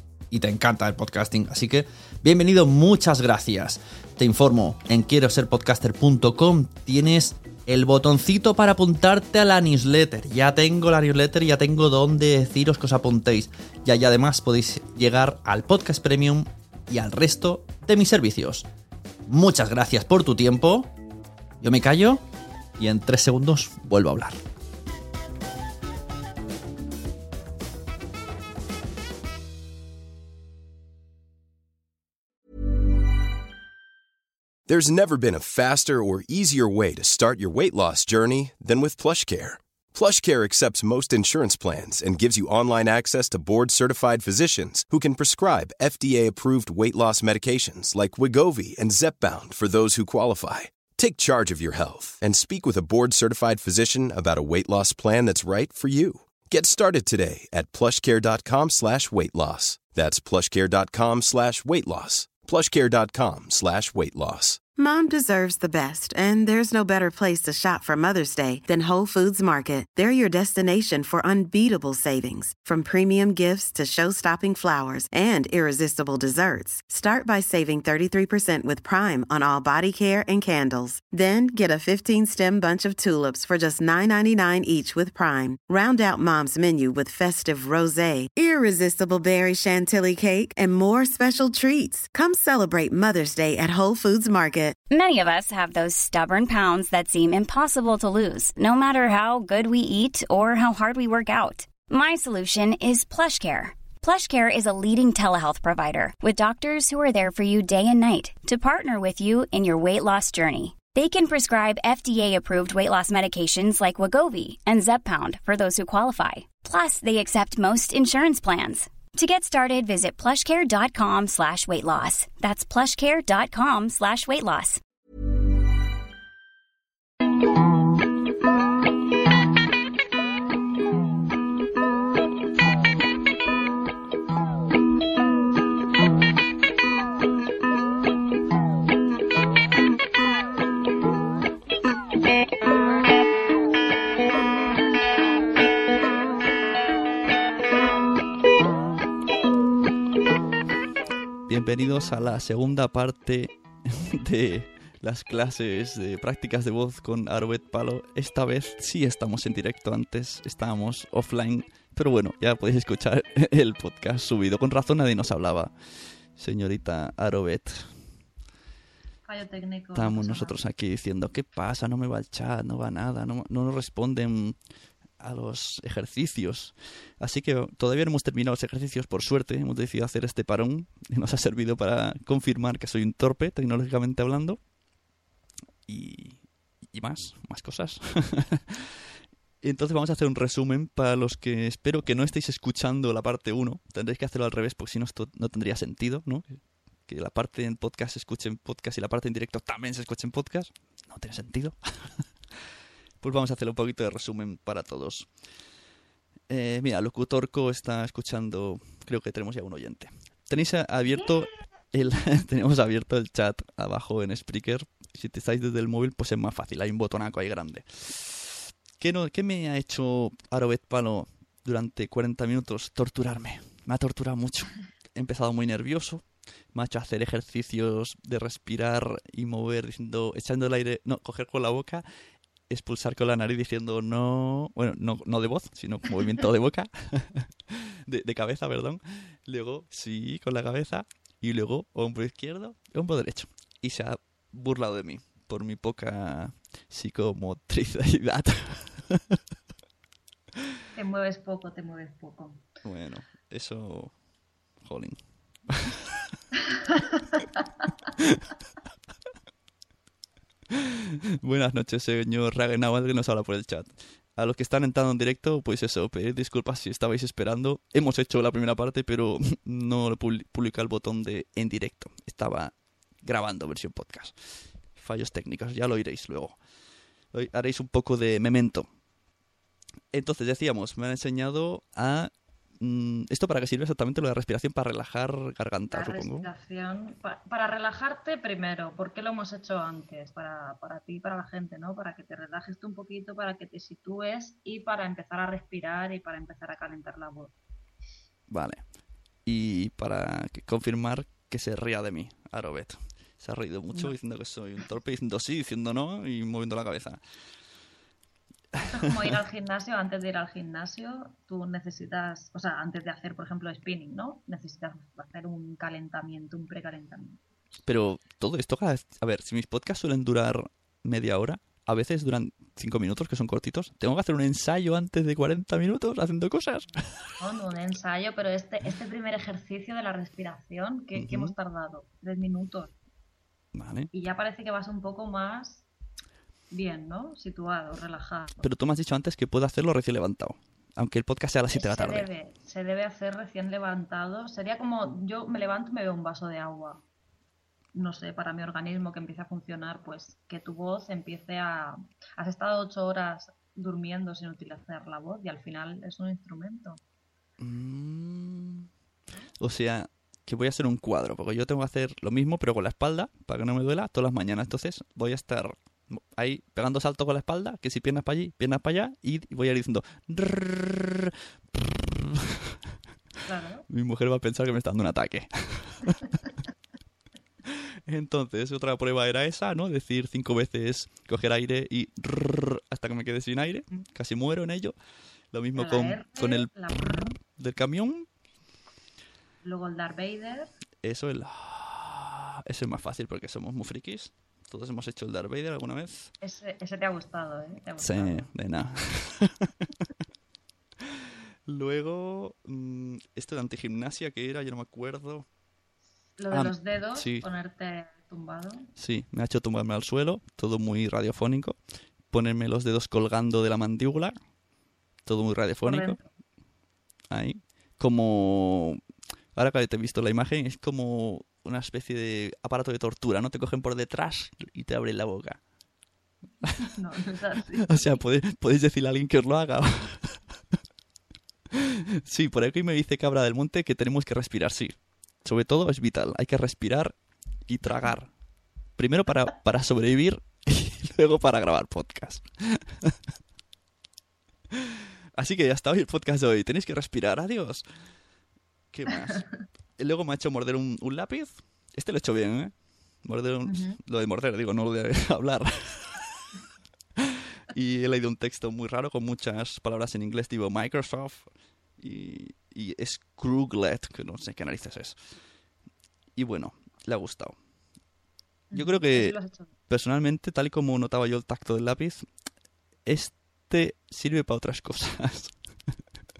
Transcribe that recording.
y te encanta el podcasting. Así que bienvenido, muchas gracias. Te informo, en quiero ser podcaster.com tienes el botoncito para apuntarte a la newsletter. Ya tengo la newsletter, ya tengo donde deciros que os apuntéis. Y además podéis llegar al podcast premium y al resto de mis servicios. Muchas gracias por tu tiempo. Yo me callo y en tres segundos vuelvo a hablar. There's never been a faster or easier way to start your weight loss journey than with PlushCare. PlushCare accepts most insurance plans and gives you online access to board-certified physicians who can prescribe FDA-approved weight loss medications like Wigovi and Zepbound for those who qualify. Take charge of your health and speak with a board-certified physician about a weight loss plan that's right for you. Get started today at plushcare.com slash weight loss. That's plushcare.com slash weight loss. plushcare.com slash weight loss. Mom deserves the best, and there's no better place to shop for Mother's Day than Whole Foods Market. They're your destination for unbeatable savings, from premium gifts to show-stopping flowers and irresistible desserts. Start by saving 33% with Prime on all body care and candles. Then get a 15-stem bunch of tulips for just $9.99 each with Prime. Round out Mom's menu with festive rosé, irresistible berry chantilly cake, and more special treats. Come celebrate Mother's Day at Whole Foods Market. Many of us have those stubborn pounds that seem impossible to lose, no matter how good we eat or how hard we work out. My solution is PlushCare. PlushCare is a leading telehealth provider with doctors who are there for you day and night to partner with you in your weight loss journey. They can prescribe FDA-approved weight loss medications like Wagovi and Zepbound for those who qualify. Plus, they accept most insurance plans. To get started, visit plushcare.com slash weight loss. That's plushcare.com slash weight loss. Bienvenidos a la segunda parte de las clases de prácticas de voz con Arbet Palo. Esta vez sí estamos en directo, antes estábamos offline, pero bueno, ya podéis escuchar el podcast subido. Con razón nadie nos hablaba, señorita Arobet. Fallo técnico. Estamos nosotros aquí diciendo, ¿qué pasa? No me va el chat, no va nada, no, no nos responden a los ejercicios. Así que todavía no hemos terminado los ejercicios, por suerte. Hemos decidido hacer este parón y nos ha servido para confirmar que soy un torpe, tecnológicamente hablando. Y, y más, más cosas. Entonces vamos a hacer un resumen para los que espero que no estéis escuchando la parte 1. Tendréis que hacerlo al revés porque si no esto no tendría sentido, ¿no? Que la parte en podcast se escuche en podcast y la parte en directo también se escuche en podcast. No tiene sentido. pues vamos a hacer un poquito de resumen para todos. Eh, mira, Locutorco está escuchando, creo que tenemos ya un oyente. Tenéis abierto el, tenemos abierto el chat abajo en Spreaker. Si te estáis desde el móvil, pues es más fácil, hay un botonaco ahí grande. ¿Qué, no, qué me ha hecho Arobet Palo durante 40 minutos? Torturarme. Me ha torturado mucho. He empezado muy nervioso. Me ha hecho hacer ejercicios de respirar y mover, diciendo, echando el aire, no, coger con la boca, expulsar con la nariz diciendo no, bueno, no, no de voz, sino movimiento de boca, de, de cabeza, perdón. Luego, sí, con la cabeza. Y luego, hombro izquierdo, hombro derecho. Y se ha burlado de mí por mi poca psicomotricidad. Te mueves poco, te mueves poco. Bueno, eso. Jolín. Buenas noches, señor Ragenauer, que nos habla por el chat. A los que están entrando en directo, pues eso, pedir disculpas si estabais esperando. Hemos hecho la primera parte, pero no publica el botón de en directo. Estaba grabando versión podcast. Fallos técnicos, ya lo oiréis luego. Haréis un poco de memento. Entonces decíamos, me han enseñado a ¿esto para qué sirve exactamente lo de respiración? Para relajar garganta, La supongo. respiración, pa- para relajarte primero, ¿por qué lo hemos hecho antes? Para, para ti y para la gente, ¿no? Para que te relajes tú un poquito, para que te sitúes y para empezar a respirar y para empezar a calentar la voz. Vale. Y para confirmar que se ría de mí, Arobet. Se ha reído mucho No. diciendo que soy un torpe, diciendo sí, diciendo no y moviendo la cabeza. Es como ir al gimnasio, antes de ir al gimnasio, tú necesitas, o sea, antes de hacer, por ejemplo, spinning, ¿no? Necesitas hacer un calentamiento, un precalentamiento. Pero todo esto, cada vez- a ver, si mis podcasts suelen durar media hora, a veces duran cinco minutos, que son cortitos, tengo que hacer un ensayo antes de 40 minutos haciendo cosas. No, no un ensayo, pero este, este primer ejercicio de la respiración, que, hemos tardado tres minutos, Vale. y ya parece que vas un poco más bien, ¿no? Situado, relajado. Pero tú me has dicho antes que puedo hacerlo recién levantado. Aunque el podcast sea a las 7 de la tarde. debe, se debe hacer recién levantado. Sería como yo me levanto y me veo un vaso de agua. No sé, para mi organismo que empiece a funcionar, pues que tu voz empiece a... Has estado ocho horas durmiendo sin utilizar la voz y al final es un instrumento. Mm. O sea, que voy a hacer un cuadro, porque yo tengo que hacer lo mismo, pero con la espalda, para que no me duela, todas las mañanas. Entonces voy a estar ahí pegando saltos con la espalda, que si piernas para allí, piernas para allá, y voy a ir diciendo... Mi mujer va a pensar que me está dando un ataque. Entonces, otra prueba era esa, ¿no? Decir cinco veces, coger aire y hasta que me quede sin aire. Casi muero en ello. Lo mismo con, con el del camión. Luego el Darth Vader. Eso el... Eso es más fácil porque somos muy frikis. Todos hemos hecho el Darth Vader alguna vez. Ese, ese te ha gustado, ¿eh? Te ha Sí, de nada. Luego, mm, esto de antigimnasia que era, yo no me acuerdo. Lo de Ah, los dedos, sí. ponerte tumbado. Sí, me ha hecho tumbarme al suelo, todo muy radiofónico. Ponerme los dedos colgando de la mandíbula, todo muy radiofónico. Ahí. Como. Ahora que te he visto la imagen, es como una especie de aparato de tortura, ¿no? Te cogen por detrás y te abren la boca. No, no es así. O sea, podéis, podéis decirle a alguien que os lo haga. sí, por aquí me dice Cabra del Monte que tenemos que respirar, sí. Sobre todo es vital, hay que respirar y tragar. Primero para, para sobrevivir y luego para grabar podcast. Así que ya está hoy el podcast de hoy. Tenéis que respirar, adiós. ¿Qué más? Y luego me ha hecho morder un, un lápiz. Este lo he hecho bien, ¿eh? Morder un-. Lo de morder, digo, no lo de hablar. y he leído un texto muy raro con muchas palabras en inglés, tipo Microsoft y, y Scruglet, que no sé qué narices es. Y bueno, le ha gustado. Yo creo que-. Personalmente, tal y como notaba yo el tacto del lápiz, este sirve para otras cosas.